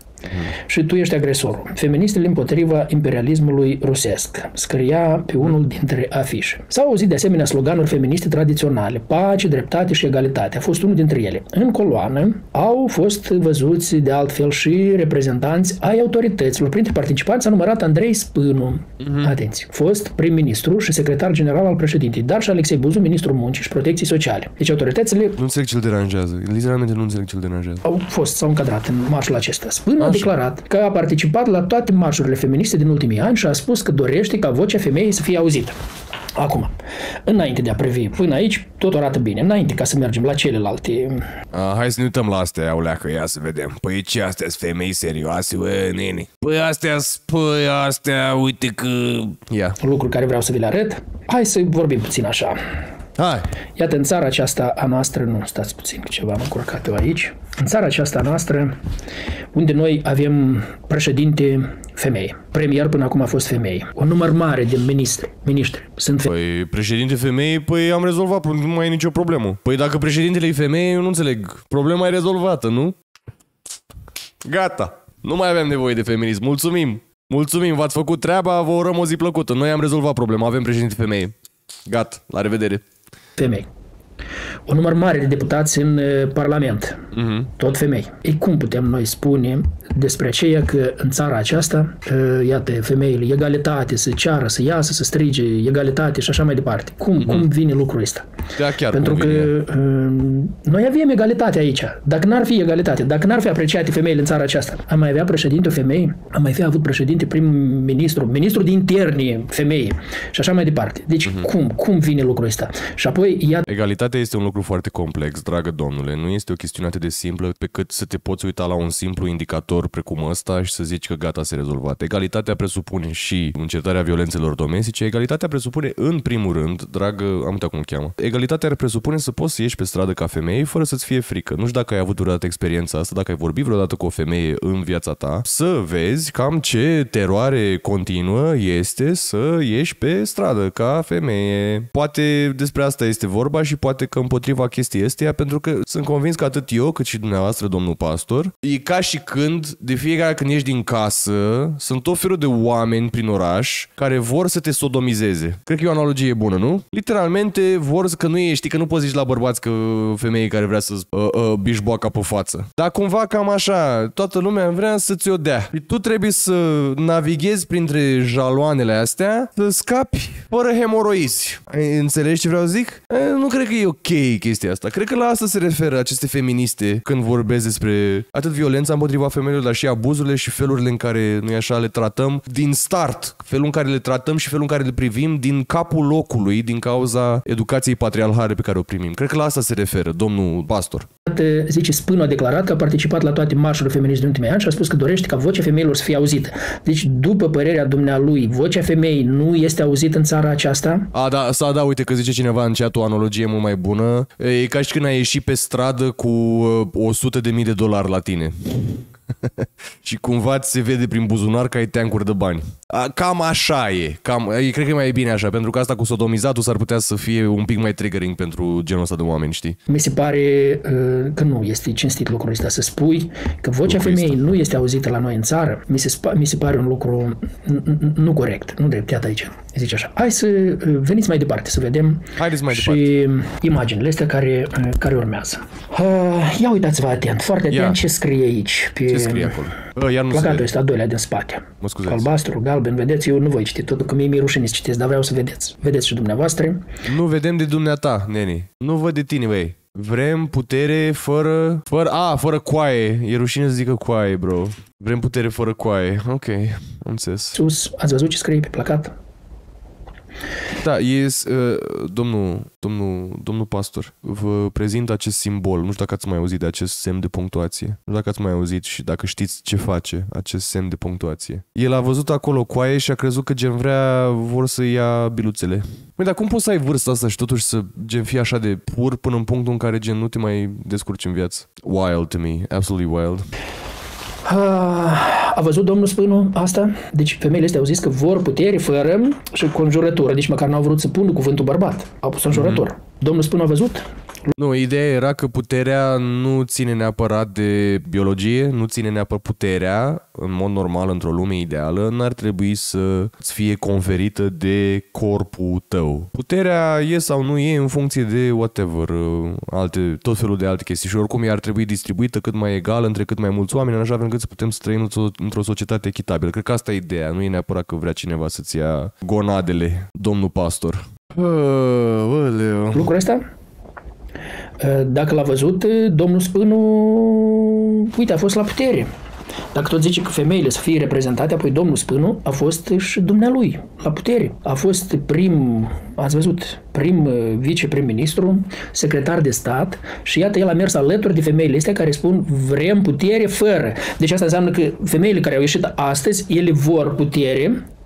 Și tu ești agresorul. Feministele împotriva imperialismului rusesc. Scria pe unul dintre afișe. S-au auzit de asemenea sloganuri feministe tradiționale. Pace, dreptate și egalitate. A fost unul dintre ele. În coloană au fost văzuți de altfel și reprezentanți ai autorităților. Printre participanți a numărat Andrei Spânu. Mm-hmm. Atenție. Fost prim-ministru și secretar general al președintei, dar și Alexei Buzu, ministrul muncii și protecției sociale. Deci autoritățile... Nu înțeleg ce-l deranjează. Literalmente nu înțeleg ce-l deranjează. Au fost, s-au încadrat în marșul acesta. Spânu a declarat că a participat la toate marșurile feministe din ultimii ani și a spus că dorește ca vocea femeii să fie auzită. Acum, înainte de a privi până aici, tot arată bine. Înainte ca să mergem la celelalte. A, hai să ne uităm la astea, auleacă, ia să vedem. Păi ce astea sunt femei serioase, bă, nene? Păi astea, păi astea, uite că... Ia. lucruri care vreau să vi le arăt. Hai să vorbim puțin așa. Hai. Iată, în țara aceasta a noastră, nu, stați puțin, că ceva am încurcat eu aici. În țara aceasta a noastră, unde noi avem președinte femeie. Premier până acum a fost femeie. Un număr mare de ministri, ministri sunt femei. Păi președinte femeie, păi am rezolvat, nu mai e nicio problemă. Păi dacă președintele e femeie, eu nu înțeleg. Problema e rezolvată, nu? Gata. Nu mai avem nevoie de feminism. Mulțumim. Mulțumim, v-ați făcut treaba, vă urăm o zi plăcută. Noi am rezolvat problema, avem președinte femeie. Gata, la revedere. femei. Un număr mare de deputați în uh, Parlament, Mhm. tot femei. Ei, cum putem noi spune despre aceea că în țara aceasta, uh, iată, femeile, egalitate, să ceară, să iasă, să strige, egalitate și așa mai departe. Cum, cum vine lucrul ăsta? Da, chiar Pentru cum că vine. uh, noi avem egalitate aici. Dacă n-ar fi egalitate, dacă n-ar fi apreciate femeile în țara aceasta, am mai avea președinte o femeie, am mai fi avut președinte prim-ministru, ministru de interne femeie și așa mai departe. Deci Mhm. cum, cum vine lucrul ăsta? Și apoi, iată, Egalitatea este un lucru foarte complex, dragă domnule. Nu este o chestiune atât de simplă pe cât să te poți uita la un simplu indicator precum ăsta și să zici că gata, s-a rezolvat. Egalitatea presupune și încetarea violențelor domestice. Egalitatea presupune, în primul rând, dragă, am uitat cum o cheamă, egalitatea presupune să poți să ieși pe stradă ca femeie fără să-ți fie frică. Nu știu dacă ai avut vreodată experiența asta, dacă ai vorbit vreodată cu o femeie în viața ta, să vezi cam ce teroare continuă este să ieși pe stradă ca femeie. Poate despre asta este vorba și poate că împotriva chestii astea, pentru că sunt convins că atât eu cât și dumneavoastră, domnul pastor, e ca și când, de fiecare dată când ieși din casă, sunt tot felul de oameni prin oraș care vor să te sodomizeze. Cred că e o analogie bună, nu? Literalmente vor să- că nu ești, că nu poți zici la bărbați că femeie care vrea să uh, uh, bișboaca pe față. Dar cumva cam așa, toată lumea vrea să ți-o dea. Și tu trebuie să navighezi printre jaloanele astea, să scapi fără hemoroizi. Ai- Înțelegi ce vreau să zic? E, nu cred că e ok chestia asta. Cred că la asta se referă aceste feministe când vorbesc despre atât violența împotriva femeilor, dar și abuzurile și felurile în care, nu așa, le tratăm din start. Felul în care le tratăm și felul în care le privim din capul locului, din cauza educației patriarhale pe care o primim. Cred că la asta se referă, domnul pastor. Zice, Spânu a declarat că a participat la toate marșurile feministe din ultimii ani și a spus că dorește ca vocea femeilor să fie auzită. Deci, după părerea dumnealui, vocea femeii nu este auzită în țara aceasta? A, da, să da, uite că zice cineva în chat o analogie mult mai bună. E ca și când ai ieșit pe stradă cu uh, 100 de mii de dolari la tine. și cumva ți se vede prin buzunar că ai teancuri de bani. A, cam așa e. Cam, e, cred că e mai bine așa, pentru că asta cu sodomizatul s-ar putea să fie un pic mai triggering pentru genul ăsta de oameni, știi? Mi se pare uh, că nu este cinstit lucrul ăsta să spui că vocea Lucrul femeii ăsta. nu este auzită la noi în țară. Mi se, spa- mi se pare un lucru n- n- nu corect, nu drept. Iată aici. Zice așa. Hai să uh, veniți mai departe, să vedem Haideți mai și imaginile astea care, uh, care urmează. Uh, ia uitați-vă atent, foarte atent Ia. ce scrie aici. Pe Ce scrie acolo? Uh, iar nu se Placatul vede. este al doilea din spate. Mă scuzați. Albastru, galben, vedeți, eu nu voi citi totul, că mie mi-e rușine să citesc, dar vreau să vedeți. Vedeți și dumneavoastră. Nu vedem de dumneata, neni. Nu văd de tine, băi. Vrem putere fără... fără a, fără coaie. E rușine să zică coaie, bro. Vrem putere fără coaie. Ok, am înțeles. Sus, ați văzut ce scrie pe placat? Da, e, uh, domnul, domnul, domnul pastor, vă prezint acest simbol. Nu știu dacă ați mai auzit de acest semn de punctuație. Nu știu dacă ați mai auzit și dacă știți ce face acest semn de punctuație. El a văzut acolo coaie și a crezut că gen vrea vor să ia biluțele. Măi, dar cum poți să ai vârsta asta și totuși să gen fii așa de pur până în punctul în care gen nu te mai descurci în viață? Wild to me, absolutely wild. Ah, A văzut domnul Spânu asta? Deci femeile astea au zis că vor putere fără și conjurătură. Nici măcar n-au vrut să pună cuvântul bărbat. Au pus înjurătură. Domnul Spânu a văzut? Nu, ideea era că puterea nu ține neapărat de biologie, nu ține neapărat puterea, în mod normal, într-o lume ideală, n-ar trebui să îți fie conferită de corpul tău. Puterea e sau nu e în funcție de whatever, uh, alte, tot felul de alte chestii și oricum ea ar trebui distribuită cât mai egal între cât mai mulți oameni, în așa fel încât să putem să trăim într-o, într-o societate echitabilă. Cred că asta e ideea, nu e neapărat că vrea cineva să-ți ia gonadele, domnul pastor. Uh, Lucrul ăsta? Dacă l-a văzut, domnul Spânu, uite, a fost la putere. Dacă tot zice că femeile să fie reprezentate, apoi domnul Spânu a fost și dumnealui la putere. A fost prim, ați văzut, prim uh, viceprim-ministru, secretar de stat și iată el a mers alături de femeile astea care spun vrem putere fără. Deci asta înseamnă că femeile care au ieșit astăzi, ele vor putere